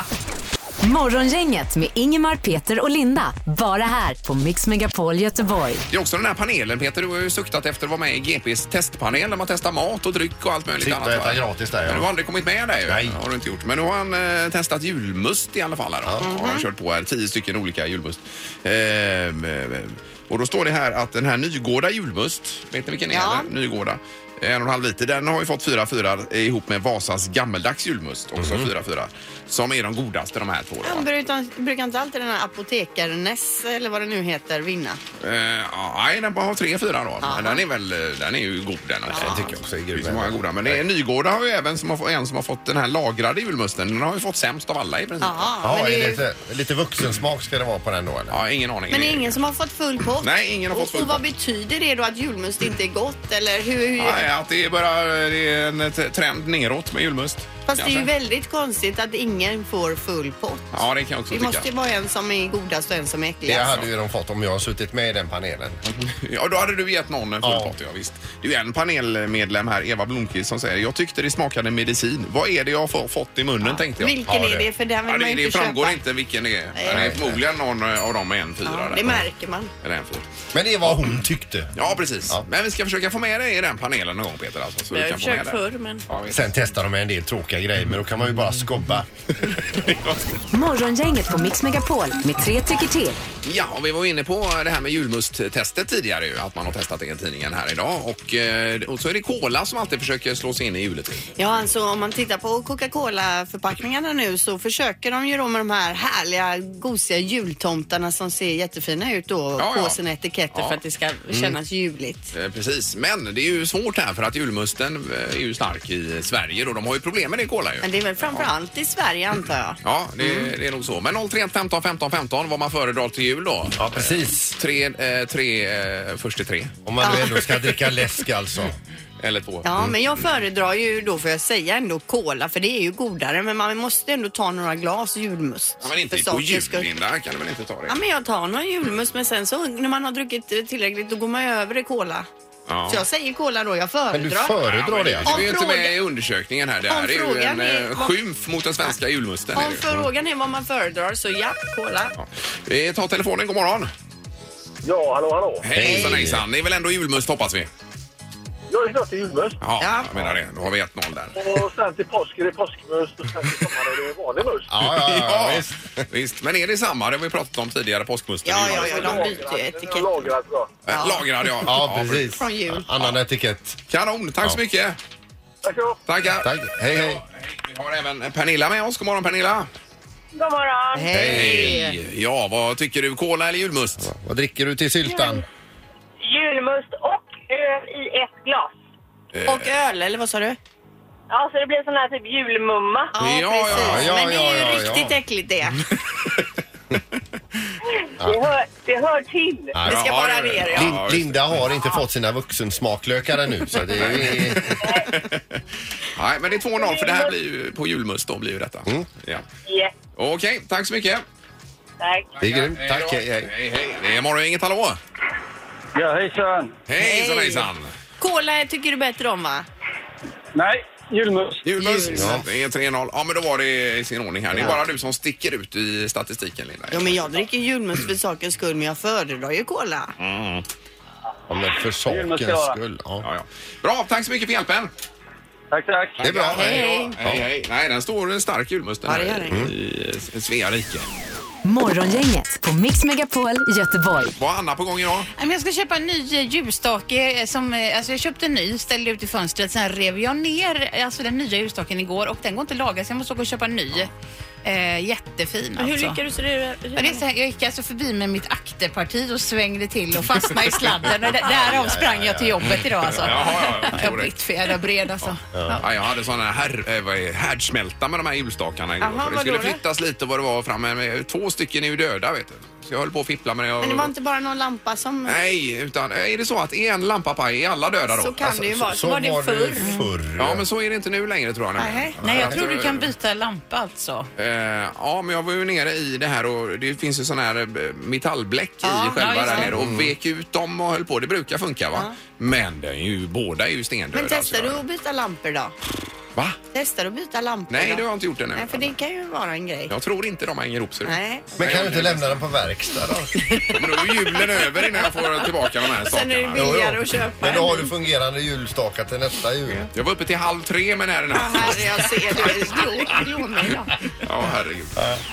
Morgongänget med Ingemar, Peter och Linda. Bara här på Mix Megapol Göteborg. Det är också den här panelen, Peter, du har ju suktat efter att vara med i GPs testpanel där man testar mat och dryck och allt möjligt Sitta och annat. va? äta gratis där, ja. Men du har aldrig kommit med där ju. Nej. Har du inte gjort. Men nu har han eh, testat julmust i alla fall. Här, då. Har han kört på här, tio stycken olika julmust. Ehm, eh, och då står det här att den här Nygårda julmust, vet ni vilken det Ja. är? Den Nygårda. En och en halv liter. Den har ju fått fyra fyrar ihop med Vasas gammeldags julmust, också Mhm. fyra fyrar. Som är de godaste de här två. Då. Han brukar, brukar inte alltid den här apotekarnäs eller vad det nu heter vinna. Eh, ja, Nej, den bara har tre fyra då. Men den är väl, eh, den är ju god den också. tycker jag också är grym. Det är ju så många goda. Men det är Nygårda har ju även som har, fått- en som har fått den här lagrade julmusten. Den har ju fått sämst av alla i princip. Jaha, Ja, men, det är är, det ju- lite, lite vuxensmak ska det vara på den då eller? Ja, ingen aning. men det är ingen som har fått full pott? Nej, ingen har fått full och, och vad pott. betyder det då att julmust inte är gott? Eller hur, hur, Nej, att det är bara det är en t- trend neråt med julmust. Fast det är ju kanske. väldigt konstigt att ingen får full pott. Ja, det kan jag också Det tycka. måste ju vara en som är godast och en som är Det äckligast. hade ju de fått om jag har suttit med i den panelen. Ja, då hade du gett någon en full Ja. pott, ja visst. Det är ju en panelmedlem här, Eva Blomqvist, som säger jag tyckte det smakade medicin. Vad är det jag har få- fått i munnen, tänkte jag. Vilken Ja, är det- det? För den vill Ja, man det, ju det inte framgår köpa. inte vilken det är. Nej. Men Det är förmodligen någon eh, av dem med en fyra. Ja, där. det märker man. Eller en fyra. Men det är vad hon tyckte. Ja, precis. Ja. Men vi ska försöka få med dig i den panelen någon gång, Peter. Alltså, så Jag du har kan få försökt med dig. förr, men- Ja, visst. Sen testar de en del tråkiga grejer men då kan man ju bara skobba. Morgongänget på Mix Megapol med tre tycker till. ja, och vi var inne på det här med julmusttestet tidigare ju, att man har testat det i tidningen här idag. Och, eh, och så är det Cola som alltid försöker slå sig in i hjulet. Ja, alltså om man tittar på Coca-Cola-förpackningarna nu så försöker de ju då med de här härliga gosiga jultomtarna som ser jättefina ut då Ja, på ja. sina etiketter Ja. för att det ska kännas juligt. Eh, Precis, men det är ju svårt här för att julmusten eh, är ju stark i Sverige och de har ju problem med det Cola ju. Men det är väl framförallt i Sverige antar jag. Ja, det, Mm. det är nog så. Men 031 15 15 15 vad man föredrar till jul då. Ja precis. Tre, eh, tre, eh, först till tre. Om man nu ändå ska dricka läsk alltså. Eller två. Mm. Ja, men jag föredrar ju då får jag säga ändå cola för det är ju godare men man måste ändå ta några glas julmust. Ja, men inte för på sakens jul, skull. Linda. Kan du väl inte ta det? Ja, men jag tar någon julmust men sen så när man har druckit eh, tillräckligt då går man ju över i cola. Ja. Så jag säger cola då, jag Men du föredrar. Ja, men föredrar det Du alltså? är ju inte Om med i undersökningen här. Det om här är ju en frågan är- eh, skymf mot den svenska julmusten. är Om det ju. frågan är vad man föredrar så ja, cola. Ja. Vi tar telefonen. God morgon. Ja, hallå, hallå. Hejsan, hejsan. Det är väl ändå julmust hoppas vi? Jag är glad till julmust. Ja, Ja. jag menar det. Då har vi 1-0 där. Och sen till påsk är det påskmust och sen till sommar är det vanlig must. Ja, ja, ja, visst. visst. Men är det samma? Det har vi pratat om tidigare, påskmusten. Ja, Det är ja, ju- ja, de byter ju Den är etikett lagrad bra. Eh, Lagrad, ja. Ja, precis. från jul. Annan etikett. Kanon. Tack så mycket. Tack så Tackar. Tack. Hej, hej. Vi har även Pernilla med oss. God morgon, Pernilla. God morgon. Hej! Ja, vad tycker du? Cola eller julmust? Vad dricker du till syltan? Julmust och öl i ett glas. Och öl, eller vad sa du? Ja, så det blir sån här typ julmumma. Ja, ja, ja, Men det är ju ja, ja, riktigt ja. äckligt det. Det, hör, det hör till. Ja, Vi ska ja, det- bara ner. Ja, ja. Lin- visst. Linda har inte fått sina vuxensmaklökar ännu så det är Nej, men det är 2-0 för det här blir ju på julmust då blir ju detta. Mm. Ja. Yes, Okej, tack så mycket. tack. Det är grymt. Hej Tack, då. hej, hej. hej. Det är morgon, inget hallå. Ja, hejsan. Hejsan, hejsan. Cola tycker du bättre om va? Nej, julmust. Julmust. Julmust. Ja. Det är 3-0. Ja, men då var det i sin ordning här. Det är bara du som sticker ut i statistiken, Linda. Ja, men jag dricker julmust för sakens skull men jag föredrar ju cola. Ja, men för sakens måste jag vara. skull. Ja. Ja, ja. Bra, tack så mycket för hjälpen. Tack, tack. Det är bra. Hej, då. hej, hej. Nej, den står en stark julmust den Ja, här det gör den. i eh, Svea rike. Morgongänget på Mix Megapol Göteborg. Var Anna på gång idag? Nej, men Jag ska köpa en ny eh, ljusstake. eh, Som, eh, alltså jag köpte en ny, ställde ut i fönstret. Sen rev jag ner eh, alltså den nya ljusstaken igår och den går inte att laga så jag måste åka och köpa en ny. Eh, jättefin Hur alltså. lyckades du det? Ja, det är så här, jag gick alltså förbi med mitt akterparti och svängde till och fastnade i sladden. Och d- därav sprang jag till jobbet idag alltså. Ja, ja, jag jag förstår har det. blivit för jävla bred alltså. Ja. Ja, jag hade sån här här, eh, vad är, härdsmälta med de här julstakarna igår. Jaha, för det vad skulle då det? flyttas lite vad det var framme. Men eh, Två stycken är ju döda vet du. Så jag höll på att fippla med det. Men det var inte bara någon lampa som... Nej, utan eh, är det så att är en lampa paj är alla döda då? Så kan det ju vara. Så Alltså, Så var det förr. förr. Ja, men så är det inte nu längre tror jag. nämligen. Nej. Nej, jag Att, tror du eh, kan byta lampa alltså. Eh, ja, men jag var ju nere i det här och det finns ju sån här eh, metallbläck Ja, i själva ja, just där det. nere och vek ut dem och höll på. Det brukar funka va? Men den är ju, båda är ju stendöda. Men så testar jag- du att byta lampor då? Va? Testar att byta lamporna. Nej, det har jag inte gjort ännu. Nej, för det kan ju vara en grej. Jag tror inte de hänger ihop så det- Nej. Men kan Nej, du inte det är lämna den på verkstad då? Ja, Men då är julen över innan jag får tillbaka de här Sen är det sakerna. Jo, billigare jo. att köpa. Men då har du fungerande julstakar till nästa jul. Jag var uppe till halv tre med den här i natt. Herre, jag ser det. Jo, men ja. Ja, herregud.